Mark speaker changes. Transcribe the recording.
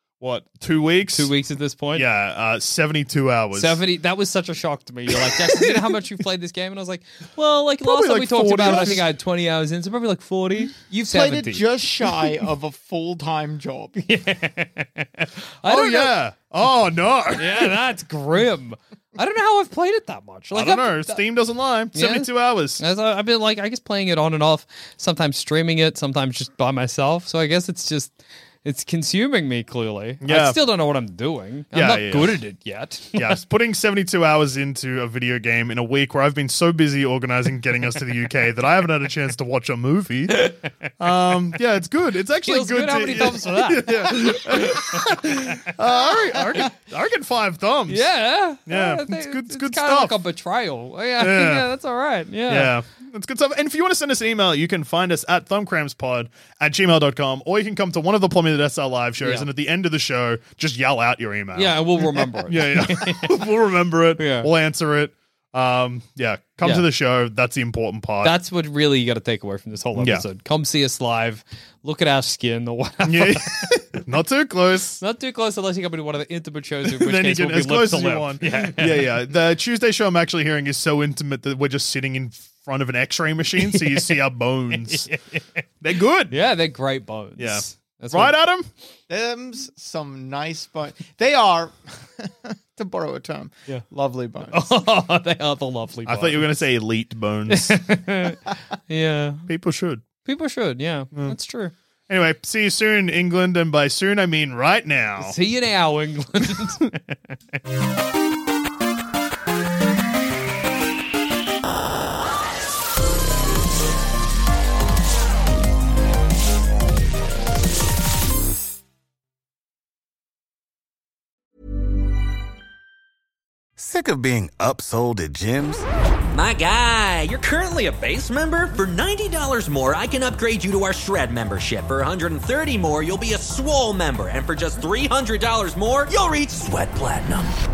Speaker 1: what two weeks?
Speaker 2: Two weeks at this point.
Speaker 1: Yeah, uh, 72 hours.
Speaker 2: 70 that was such a shock to me you're like Jackson, do you know how much you've played this game and i was like well like
Speaker 1: Probably
Speaker 2: last time
Speaker 1: like
Speaker 2: we talked
Speaker 1: 40
Speaker 2: about it i
Speaker 1: hours.
Speaker 2: think i had 20 hours in so probably like 40
Speaker 3: You've played
Speaker 2: 70.
Speaker 3: it just shy of a full time job.
Speaker 2: I
Speaker 1: oh
Speaker 2: don't know-
Speaker 1: yeah. Oh no.
Speaker 2: yeah that's grim i don't know how i've played it that much
Speaker 1: I
Speaker 2: like
Speaker 1: don't
Speaker 2: I've-
Speaker 1: know. Steam doesn't lie. 72 hours.
Speaker 2: As I, I've been like, I guess playing it on and off, sometimes streaming it, sometimes just by myself. So I guess it's just it's consuming me clearly.
Speaker 1: Yeah.
Speaker 2: I still don't know what I'm doing. I'm
Speaker 1: Yeah,
Speaker 2: not
Speaker 1: yeah.
Speaker 2: good at it yet.
Speaker 1: yes, putting 72 hours into a video game in a week where I've been so busy organizing getting us to the UK that I haven't had a chance to watch a movie. Um, yeah, it's good. It's actually
Speaker 2: Feels good.
Speaker 1: to-
Speaker 2: How many thumbs for that?
Speaker 1: Uh, I, reckon- I reckon, I reckon five thumbs.
Speaker 2: yeah.
Speaker 1: Yeah,
Speaker 2: I think
Speaker 1: it's good- it's good
Speaker 2: kinda
Speaker 1: stuff.
Speaker 2: Like a betrayal. Yeah, yeah.
Speaker 1: Yeah.
Speaker 2: that's all right. Yeah.
Speaker 1: Yeah. That's good stuff. And if you want to send us an email, you can find us at thumbcrampspod at gmail.com, or you can come to one of the Plumbing the SR live shows,
Speaker 2: Yeah.
Speaker 1: and at the end of the show, just yell out your email.
Speaker 2: Yeah, and we'll remember it.
Speaker 1: Yeah, yeah. we'll remember it.
Speaker 2: Yeah.
Speaker 1: We'll answer it. Um, yeah. Come to
Speaker 2: Yeah.
Speaker 1: the show. That's the important part.
Speaker 2: That's what really you got to take away from this whole
Speaker 1: Yeah.
Speaker 2: episode. Come see us live. Look at our skin or whatever.
Speaker 1: yeah. Not too close.
Speaker 2: Not too close unless you come to one of the intimate shows, in which
Speaker 1: then you
Speaker 2: case
Speaker 1: can
Speaker 2: we'll be
Speaker 1: as close
Speaker 2: lip to
Speaker 1: as you
Speaker 2: lip.
Speaker 1: want.
Speaker 2: Yeah.
Speaker 1: yeah, yeah. The Tuesday show I'm actually hearing is so intimate that we're just sitting in front of an X-ray machine, so you see our bones. They're good.
Speaker 2: Yeah, they're great bones.
Speaker 1: Yeah.
Speaker 2: That's
Speaker 1: right,
Speaker 2: what-
Speaker 1: Adam.
Speaker 3: Them's some nice bones. They are, to borrow a term,
Speaker 2: Yeah.
Speaker 3: lovely bones.
Speaker 2: Oh, they are the lovely
Speaker 1: I thought you were going to say elite bones.
Speaker 2: Yeah.
Speaker 1: People should.
Speaker 2: People should. Yeah. That's true.
Speaker 1: Anyway, see you soon, England, and by soon I mean right now.
Speaker 2: See you now, England.
Speaker 4: Sick of being upsold at gyms?
Speaker 5: My guy, you're currently a base member. For $90 more, I can upgrade you to our Shred membership. For $130 more, you'll be a swole member. And for just $300 more, you'll reach Sweat Platinum.